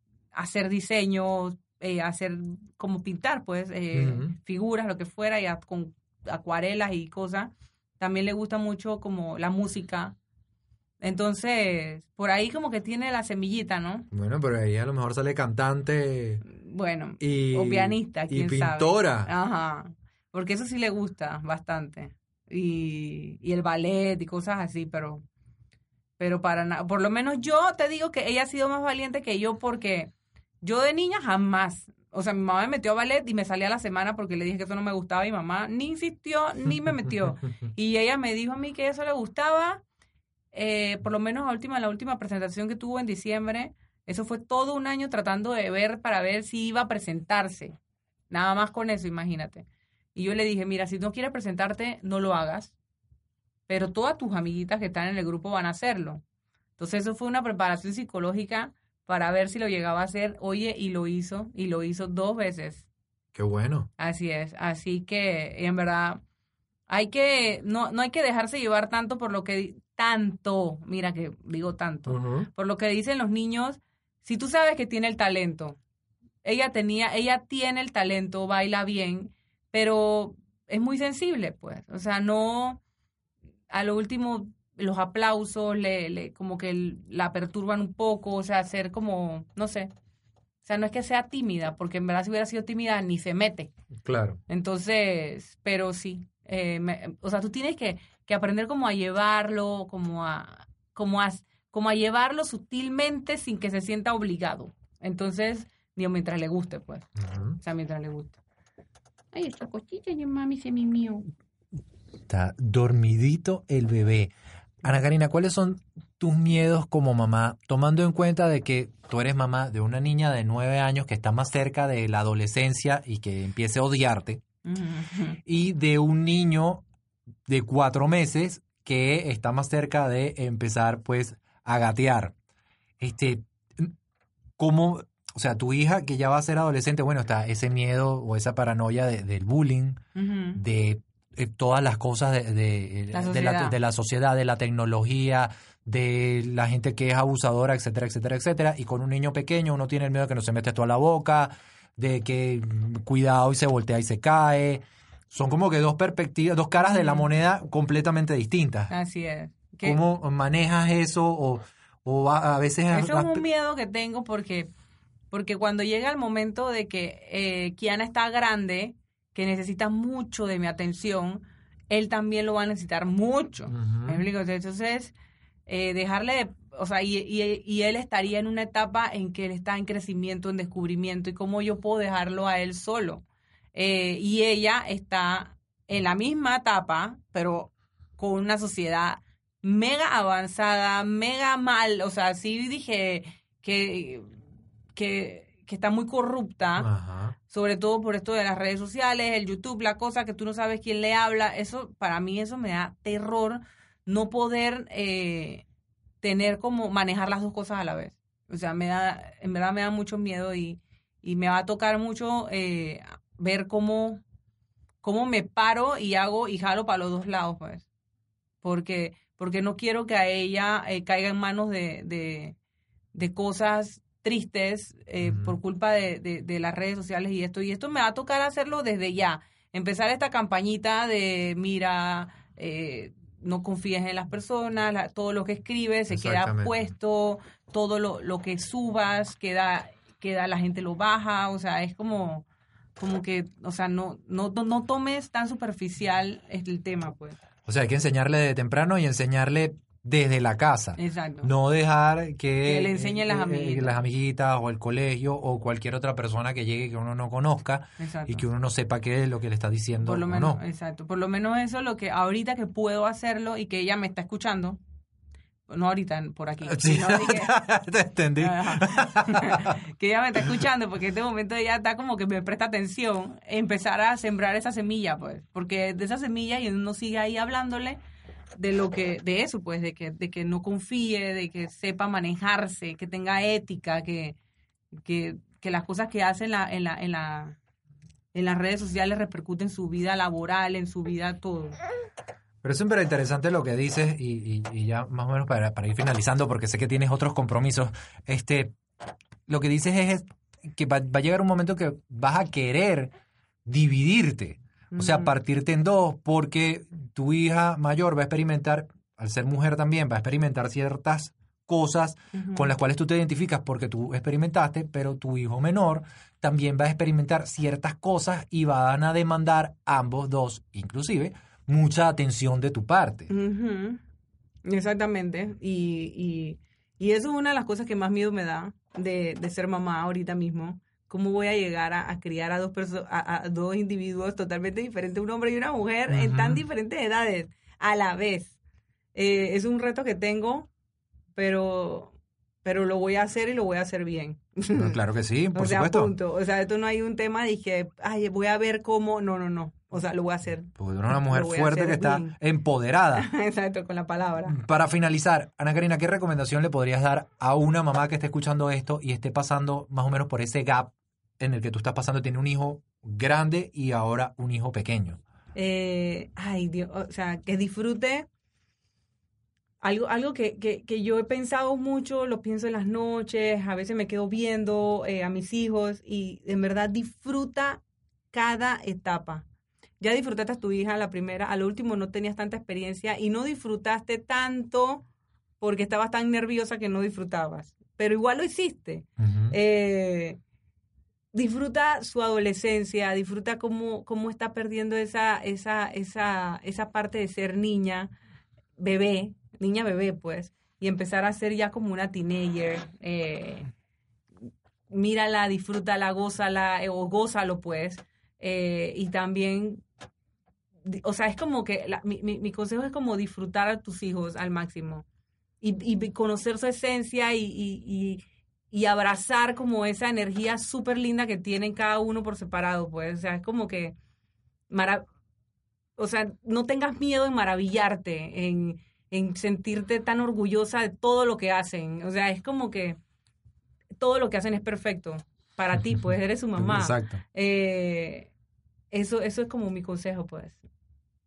hacer diseños, eh, hacer como pintar, pues, figuras, lo que fuera, y a- con acuarelas y cosas. También le gusta mucho como la música. Entonces, por ahí como que tiene la semillita, ¿no? Bueno, pero ahí a lo mejor sale cantante Bueno, y, o pianista, y quién sabe. pintora. Ajá. Porque eso sí le gusta bastante. Y, y el ballet y cosas así, pero pero para nada. Por lo menos yo te digo que ella ha sido más valiente que yo porque yo de niña jamás. O sea, mi mamá me metió a ballet y me salía a la semana porque le dije que eso no me gustaba y mi mamá ni insistió ni me metió. Y ella me dijo a mí que eso le gustaba. Eh, por lo menos la última, la última presentación que tuvo en diciembre, eso fue todo un año tratando de ver para ver si iba a presentarse. Nada más con eso, imagínate. Y yo le dije, mira, si no quieres presentarte, no lo hagas. Pero todas tus amiguitas que están en el grupo van a hacerlo. Entonces eso fue una preparación psicológica para ver si lo llegaba a hacer. Oye, y lo hizo, y lo hizo dos veces. Qué bueno. Así es, así que en verdad hay que, no, no hay que dejarse llevar tanto por lo que, tanto, mira que digo tanto, por lo que dicen los niños, si tú sabes que tiene el talento, ella tenía, ella tiene el talento, baila bien, pero es muy sensible, pues, o sea, no, a lo último los aplausos le, le como que la perturban un poco, o sea, ser como, no sé, o sea, no es que sea tímida, porque en verdad si hubiera sido tímida ni se mete. Claro. Entonces, pero sí, eh, me- o sea, tú tienes que, que aprender como a llevarlo, como a, como a, como a llevarlo sutilmente sin que se sienta obligado. Entonces, digo, mientras le guste, pues, o sea, mientras le guste. Ay, esta cosita ya mami se mimió. Está dormidito el bebé. Ana Karina, ¿cuáles son tus miedos como mamá, tomando en cuenta de que tú eres mamá de una niña de nueve años que está más cerca de la adolescencia y que empiece a odiarte, y de un niño de cuatro meses que está más cerca de empezar pues a gatear? Este, ¿cómo, o sea, tu hija que ya va a ser adolescente, bueno, está ese miedo o esa paranoia de- del bullying, de eh, todas las cosas de, de, La de la, sociedad. de la sociedad, de la tecnología, de la gente que es abusadora, etcétera, etcétera, etcétera. Y con un niño pequeño uno tiene el miedo de que no se mete esto a la boca, de que mm, cuidado y se voltea y se cae. Son como que dos perspectivas, dos caras de la moneda completamente distintas. Así es. ¿Cómo manejas eso? O, o a, a veces... Eso es un miedo que tengo porque, porque cuando llega el momento de que eh, Kiana está grande, que necesita mucho de mi atención, él también lo va a necesitar mucho. ¿Me explico? Entonces, eh, dejarle, de- o sea, y, y- y él estaría en una etapa en que él está en crecimiento, en descubrimiento, y cómo yo puedo dejarlo a él solo. Eh, y ella está en la misma etapa, pero con una sociedad mega avanzada, mega mal, o sea, sí dije que, que, que está muy corrupta Ajá. sobre todo por esto de las redes sociales, el YouTube, la cosa que tú no sabes quién le habla, eso para mí eso me da terror no poder eh, tener como manejar las dos cosas a la vez. O sea, me da, en verdad me da mucho miedo y, y me va a tocar mucho eh, ver cómo, cómo me paro y hago y jalo para los dos lados, pues. Porque, porque no quiero que a ella eh, caiga en manos de, de, de cosas tristes eh, por culpa de, de, de las redes sociales y esto. Y esto me va a tocar hacerlo desde ya. Empezar esta campañita de, mira, eh, no confíes en las personas, la- todo lo que escribes se queda puesto, todo lo, lo que subas queda, queda, la gente lo baja, o sea, es como, como que, o sea, no, no, no, tomes tan superficial el tema, pues. O sea, hay que enseñarle de temprano y enseñarle desde la casa. Exacto. No dejar que, Que le enseñen las eh, amiguitas. las amiguitas o el colegio o cualquier otra persona que llegue que uno no conozca Exacto. y que uno no sepa qué es lo que le está diciendo Por lo o menos, no. exacto. Por lo menos eso es lo que ahorita que puedo hacerlo y que ella me está escuchando. No ahorita por aquí. Sí, te entendí. Que ella me está escuchando porque en este momento ella está como que me presta atención, empezar a sembrar esa semilla, pues, porque de esa semilla y uno sigue ahí hablándole de lo que, de eso, pues, de que, de que no confíe, de que sepa manejarse, que tenga ética, que, que, que las cosas que hace en la, en la, en la, en las redes sociales repercuten en su vida laboral, en su vida todo. Pero es súper interesante lo que dices y, y- y ya más o menos para, para ir finalizando, porque sé que tienes otros compromisos. Este, lo que dices es que va, va a llegar un momento que vas a querer dividirte, o sea, Ujú. partirte en dos, porque tu hija mayor va a experimentar, al ser mujer también, va a experimentar ciertas cosas con las cuales tú te identificas porque tú experimentaste, pero tu hijo menor también va a experimentar ciertas cosas y van a demandar ambos dos, inclusive, mucha atención de tu parte. Exactamente. Y, y, y eso es una de las cosas que más miedo me da de, de ser mamá ahorita mismo. ¿Cómo voy a llegar a, a criar a dos, perso- a, a dos individuos totalmente diferentes, un hombre y una mujer, en tan diferentes edades a la vez? Eh, es un reto que tengo, pero, pero lo voy a hacer y lo voy a hacer bien. No, claro que sí, por o sea, supuesto. punto. O sea, esto no hay un tema de que, ay, voy a ver cómo. No, no, no. O sea, lo voy a hacer. Porque una mujer fuerte que está bien. empoderada. Exacto, con la palabra. Para finalizar, Ana Karina, ¿qué recomendación le podrías dar a una mamá que esté escuchando esto y esté pasando más o menos por ese gap en el que tú estás pasando? Tiene un hijo grande y ahora un hijo pequeño. eh, ay Dios, o sea, que disfrute algo, algo que, que, que yo he pensado mucho, lo pienso en las noches, a veces me quedo viendo eh, a mis hijos y en verdad disfruta cada etapa. Ya disfrutaste a tu hija la primera, al último no tenías tanta experiencia y no disfrutaste tanto porque estabas tan nerviosa que no disfrutabas, pero igual lo hiciste. Eh, disfruta su adolescencia, disfruta cómo, cómo está perdiendo esa, esa, esa, esa parte de ser niña, bebé, niña bebé, pues, y empezar a ser ya como una teenager. Eh, mírala, disfrútala, gózala, eh, o gózalo, pues. Eh, y también, o sea, es como que la- mi, mi, mi consejo es como disfrutar a tus hijos al máximo y, y conocer su esencia y, y, y, abrazar como esa energía súper linda que tienen cada uno por separado, pues, o sea, es como que, o sea, no tengas miedo en maravillarte, en, en sentirte tan orgullosa de todo lo que hacen, o sea, es como que todo lo que hacen es perfecto para ti, pues, eres su mamá. Exacto. Eh, eso, eso es como mi consejo, pues.